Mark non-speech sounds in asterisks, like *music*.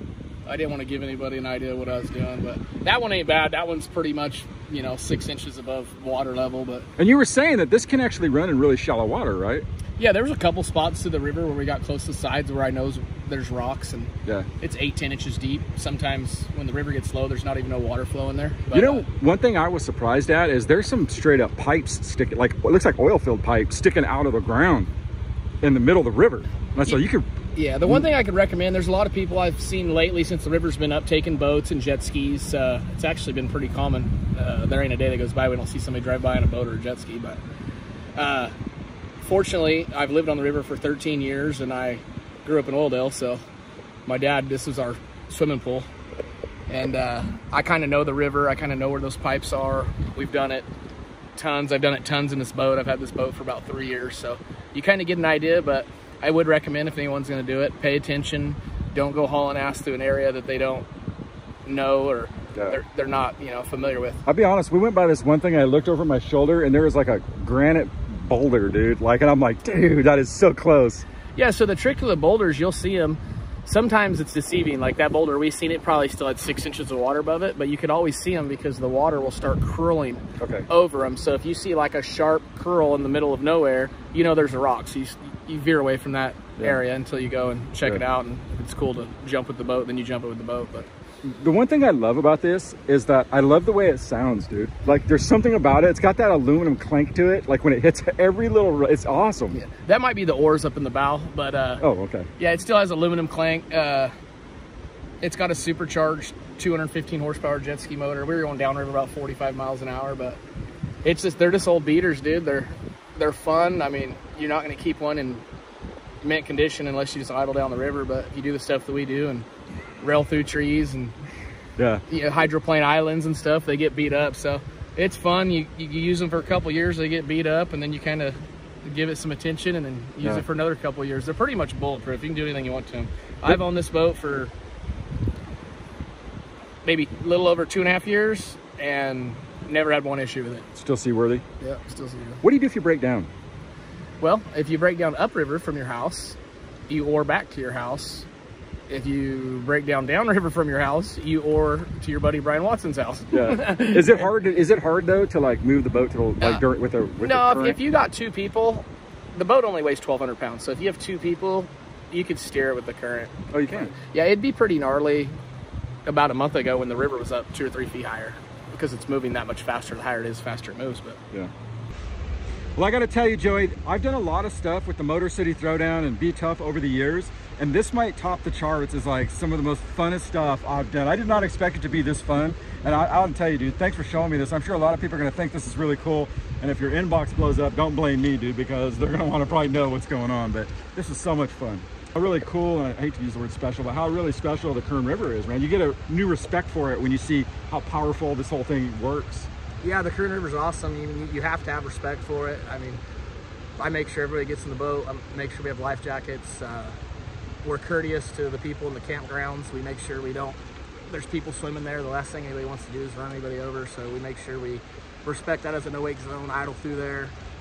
I didn't want to give anybody an idea what I was doing. But that one ain't bad. That one's pretty much you know six inches above water level. But and you were saying that this can actually run in really shallow water, right? Yeah, there was a couple spots to the river where we got close to the sides where I know there's rocks and Yeah. it's eight ten inches deep. Sometimes when the river gets low, there's not even no water flow in there. But, You know, uh, one thing I was surprised at is there's some straight up pipes sticking, like it looks like oil filled pipes sticking out of the ground in the middle of the river. And so you could, Yeah, the one thing I could recommend, there's a lot of people I've seen lately since the river's been up taking boats and jet skis. Uh, it's actually been pretty common. Uh, there ain't a day that goes by we don't see somebody drive by on a boat or a jet ski. But uh, fortunately, I've lived on the river for 13 years and I grew up in Oildale. So my dad, this was our swimming pool. And uh, I kind of know the river. I kind of know where those pipes are. We've done it tons. I've done it tons in this boat. I've had this boat for about three years. So you kind of get an idea, but I would recommend if anyone's going to do it, pay attention. Don't go hauling ass to an area that they don't know or Yeah. they're, they're not, you know, familiar with. I'll be honest, we went by this one thing. I looked over my shoulder and there was like a granite boulder, dude. Like, and I'm like, dude, that is so close. Yeah, so the trick to the boulders, you'll see them. Sometimes it's deceiving. Like that boulder, we've seen it probably still had six inches of water above it, but you could always see them because the water will start curling Okay. over them. So if you see like a sharp curl in the middle of nowhere, you know there's a rock. So you, you veer away from that Yeah. area until you go and check Good. it out. And if it's cool to jump with the boat, then you jump it with the boat. But The one thing I love about this is that I love the way it sounds, dude. Like, there's something about it. It's got that aluminum clank to it. Like when it hits every little, it's awesome. yeah, that might be the oars up in the bow. But uh, Oh, okay. Yeah, it still has aluminum clank. Uh, it's got a supercharged 215 horsepower jet ski motor. We were going downriver about 45 miles an hour, but it's just they're just old beaters, dude. They're they're fun. I mean, you're not going to keep one in mint condition unless you just idle down the river. But if you do the stuff that we do and rail through trees and Yeah. you know, hydroplane islands and stuff, they get beat up. So it's fun. You, you use them for a couple years, they get beat up, and then you kind of give it some attention and then use Yeah. it for another couple years. They're pretty much bulletproof. You can do anything you want to them. I've owned this boat for maybe a little over two and a half years and never had one issue with it. Still seaworthy. Yeah, still see What do you do if you break down? Well, if you break down upriver from your house, you oar back to your house. If you break down downriver from your house, you oar to your buddy Brian Watson's house. Yeah. *laughs* is it hard? To, is it hard though to like move the boat to like Uh, during with a with no, the if, you got two people, the boat only weighs 1,200 pounds. So if you have two people, you could steer it with the current. oh, you can. Yeah, it'd be pretty gnarly about a month ago when the river was up two or three feet higher because it's moving that much faster. The higher it is, the faster it moves. But Yeah. Well, I got to tell you, Joey, I've done a lot of stuff with the Motor City Throwdown and BTUFF over the years, and this might top the charts as like some of the most funnest stuff I've done. I did not expect it to be this fun, and I, I'll tell you, dude, thanks for showing me this. I'm sure a lot of people are going to think this is really cool, and if your inbox blows up, don't blame me, dude, because they're going to want to probably know what's going on. But this is so much fun. How really cool, and I hate to use the word special, but how really special the Kern River is, man. You get a new respect for it when you see how powerful this whole thing works. yeah, the Kern River is awesome. You, you have to have respect for it. I mean, I make sure everybody gets in the boat. I make sure we have life jackets. Uh, we're courteous to the people in the campgrounds. We make sure we don't. There's people swimming there. The last thing anybody wants to do is run anybody over. So we make sure we respect that as a no wake zone. Idle through there.